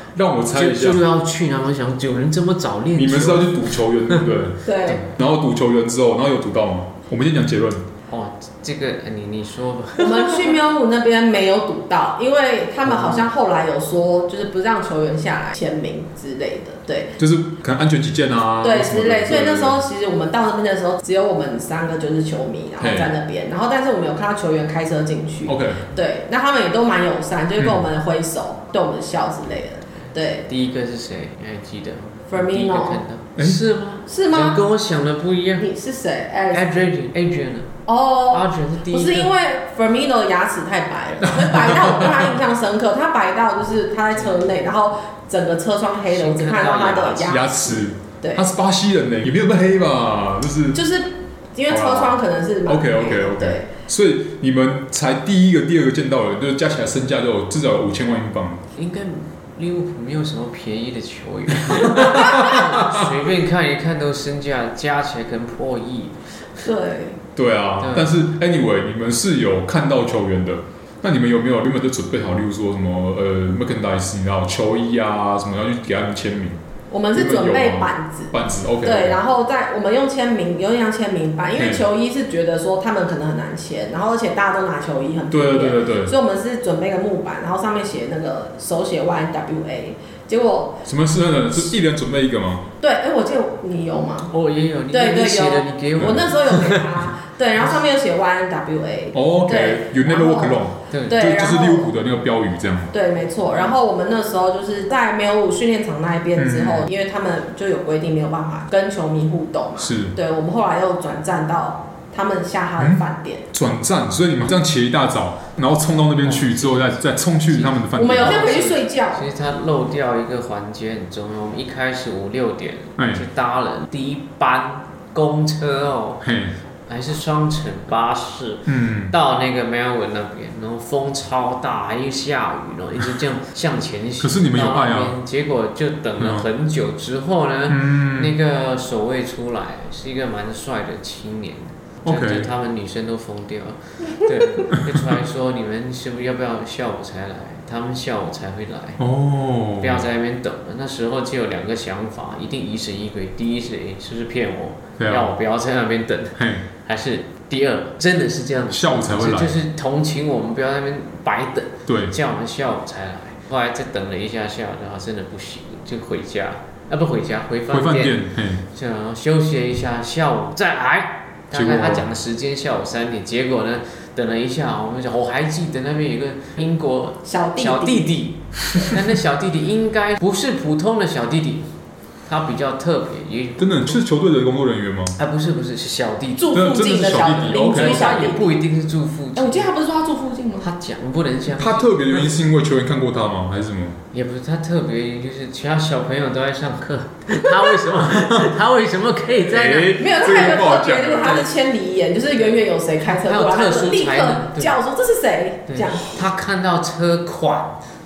让我猜就一下，就要去，然后我想有人这么早练球，你们是要去赌球 员对不对？对，然后赌球员之后，然后有赌到吗？我们先讲结论。哦，这个呃你你说吧，我们去喵湖那边没有堵到，因为他们好像后来有说，就是不让球员下来签名之类的，对。就是可能安全起见啊，对什么之的类，所以那时候对其实我们到那边的时候，只有我们三个就是球迷，然后嘿哦在那边，然后但是我们有看到球员开车进去对，OK，对，那他们也都蛮友善，就是跟我们挥手、对我们笑之类的，对第一个是谁？你还记得吗？第一个，Fermino 看诶到是吗？哦是怎么吗？跟我想的不一嗯样你是谁？哎， ？Adrian Adrian 哦， Adrian 是第一不个，是因为 Fermino 的牙齿太白了，所以白到我对他印象深刻，他白到就是他在车内，然后整个车窗黑的，我只看到他的牙牙齿，对他，是巴西人呢，也没有那么黑吧，就是，就是因为车窗可能是蛮黑的 OK，OK，OK 对，所以你们才第一个、第二个见到的，就是加起来身价就有至少有五千万英镑，应该利物浦没有什么便宜的 球员，随便看一看都身价加起来可能破亿。对。对啊。对但是 anyway，你们是有看到球员的，那你们有没有原本就准备好，例如说什么呃 merchandise，你知道球衣啊什么，要去给他们签名，我们是准备板子，板子 OK，对，然后在我们用签名，有点像签名板，因为嗯后球衣是觉得说他们可能很难签，然后而且大家都拿球衣很对便宜对对对对，所以我们是准备一个木板，然后上面写那个手写 YWA，结果什么事呢？是一人准备一个吗？对，哎、我记得你有吗？哦，也有，你对对你写的有你给嗯我我，那时候有给他，对，然后上面有写 YWA，哦对 OK，You never walk alone。对对就然就是后利物浦的那个标语这样。对，没错。然后我们那时候就是在没有训练场那一边之后，因为他们就有规定没有办法跟球迷互动嘛，是对我们后来又转战到他们下哈的饭店。转站，所以你们这样起一大早，然后冲到那边去，之后再再冲去他们的饭我们店有。天回去睡觉，其实它漏掉一个环节很重要。我们一开始五六点哎去搭了第一班公车哦，嘿，还是双层巴士，嗯，到那个 Melbourne 那边，然后风超大，还又下雨，然后一直这样向前行。可是你们有爱啊嗯到那边！结果就等了很久之后呢，那个守卫出来，是一个蛮帅的青年。 OK 真的他们女生都疯掉了，对，就出来说你们是不是要不要下午才来？他们下午才会来，哦不，要在那边等了。那时候就有两个想法，一定疑神疑鬼。第一是，诶，是不是骗我？对要啊，我不要在那边等。嘿，还是第二，真的是这样子，下午才会来是啊就是同情我们，不要在那边白等，对，叫我们下午才来。后来再等了一下下，然后真的不行，就回家，啊不回家，回回饭饭店，店，嘿，然后休息了一下，下午再来。大结果概他讲的时间下午三点，结果呢，等了一下，我们讲我还记得那边有个英国小弟 小弟弟，但那小弟弟应该不是普通的小弟弟，他比较特别，也真的是球队的工作人员吗？啊不是不是是小弟，住真的附近真的的是小小弟弟邻居 OK 小他弟也弟。不一定是住附哎，我近。记得他不是说他住附近吗？他讲不能相信，他特别的原因是因为球员看过他吗？还是什么？也不是他特别，就是其他小朋友都在上课，他为什么他为什么可以在那？没有，这他个有不好特别，讲如果他是千里眼，就是远远有谁开车过来，还有他特殊就立刻才能对叫说这是谁，这对样，他看到车款，